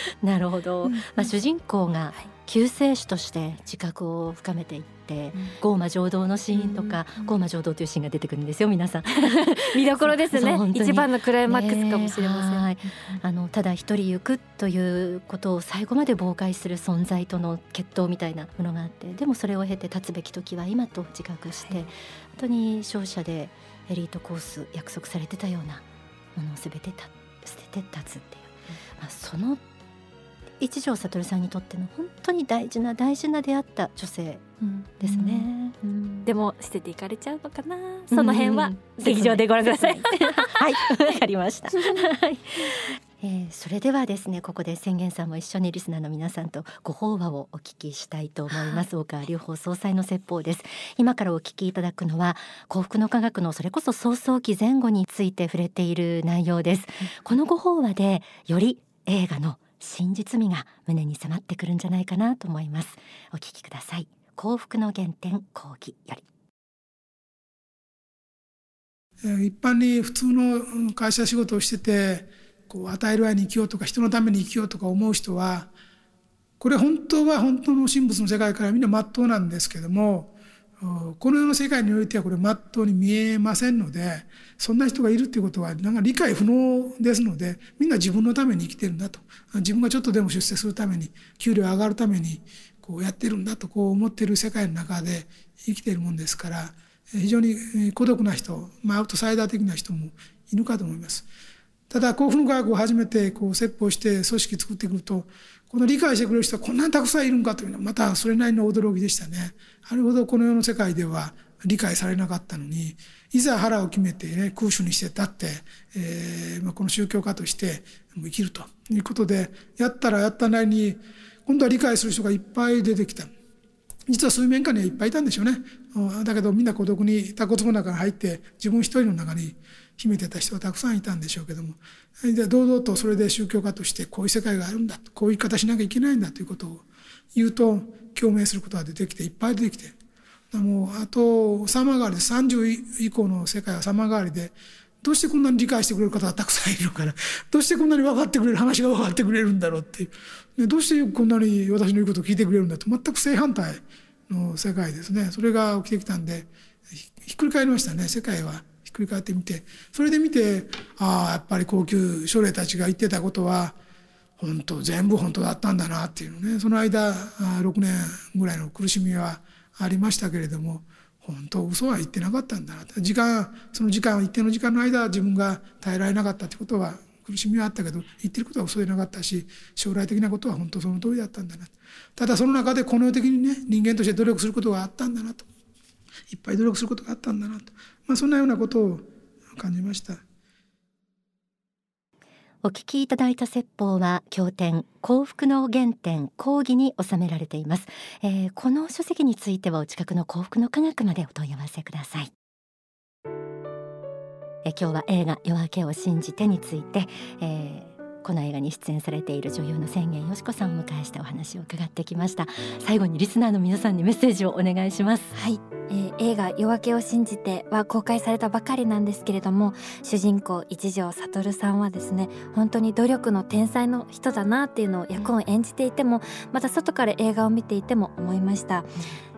なるほど、まあ主人公が救世主として自覚を深めていって、ゴーマ浄土のシーンとか、ゴーマ浄土というシーンが出てくるんですよ皆さん。見どころですね。一番のクライマックスかもしれません。ねはい。あのただ一人行くということを最後まで妨害する存在との決闘みたいなものがあってでもそれを経て立つべき時は今と自覚して、本当に勝者でエリートコース約束されてたようなものを全てた捨てて立つっていう、まあ、その一条悟さんにとっての本当に大事な大事な出会った女性ですね。でも捨てていかれちゃうのかな？その辺はうん。劇場でご覧ください。はい、わかりました。はい。えー、それではですねここで宣言さんも一緒にリスナーの皆さんとご法話をお聞きしたいと思います。大川隆法総裁の説法です。今からお聞きいただくのは幸福の科学のそれこそ創創期前後について触れている内容です、このご法話でより映画の真実味が胸に迫ってくるんじゃないかなと思います。お聞きください。幸福の原点講義より。一般に普通の会社仕事をしててこう与える愛に生きようとか人のために生きようとか思う人はこれ本当は本当の神仏の世界からみんな真っ当なんですけどもこの世の世界においてはこれ真っ当に見えませんのでそんな人がいるっていうことはなんか理解不能ですのでみんな自分のために生きてるんだと自分がちょっとでも出世するために給料上がるためにこうやってるんだとこう思ってる世界の中で生きてるもんですから非常に孤独な人、まあ、アウトサイダー的な人もいるかと思います。ただ幸福の科学を初めてこう説法して組織作ってくるとこの理解してくれる人はこんなにたくさんいるんかというのはまたそれなりの驚きでしたね。あれほどこの世の世界では理解されなかったのにいざ腹を決めて、ね、空手にして立って、えーまあ、この宗教家として生きるということでやったらやったなりに今度は理解する人がいっぱい出てきた。実は水面下にはいっぱいいたんでしょうね。だけどみんな孤独にタコツの中に入って自分一人の中に秘めてた人がたくさんいたんでしょうけども。じゃあ堂々とそれで宗教家としてこういう世界があるんだこういう言い方しなきゃいけないんだということを言うと共鳴することが出てきていっぱい出て。きてもうあと様変わりで30以降の世界は様変わりでどうしてこんなに理解してくれる方がたくさんいるかなどうしてこんなに分かってくれる話が分かってくれるんだろうっていう。どうしてこんなに私の言うことを聞いてくれるんだと全く正反対の世界ですね。それが起きてきたんでひっくり返りましたね世界は。ひっくり返ってみてそれで見てああやっぱり高級奨励たちが言ってたことは本当全部本当だったんだなっていうね。その間6年ぐらいの苦しみはありましたけれども本当嘘は言ってなかったんだな。時間その時間一定の時間の間自分が耐えられなかったってことは苦しみはあったけど言ってることは嘘でなかったし将来的なことは本当その通りだったんだな。ただその中でこの世的にね人間として努力することがあったんだなと。いっぱい努力することがあったんだなと、まあ、そんなようなことを感じました。お聞きいただいた説法は経典幸福の原点講義に収められています、えー、この書籍についてはお近くの幸福の科学までお問い合わせください。え今日は映画夜明けを信じてについて、えーこの映画に出演されている女優の宣言よしこさんを迎えしてお話を伺ってきました。最後にリスナーの皆さんにメッセージをお願いします。はい、えー、映画夜明けを信じては公開されたばかりなんですけれども主人公一条悟さんはですね本当に努力の天才の人だなっていうのを役を演じていてもまた外から映画を見ていても思いました、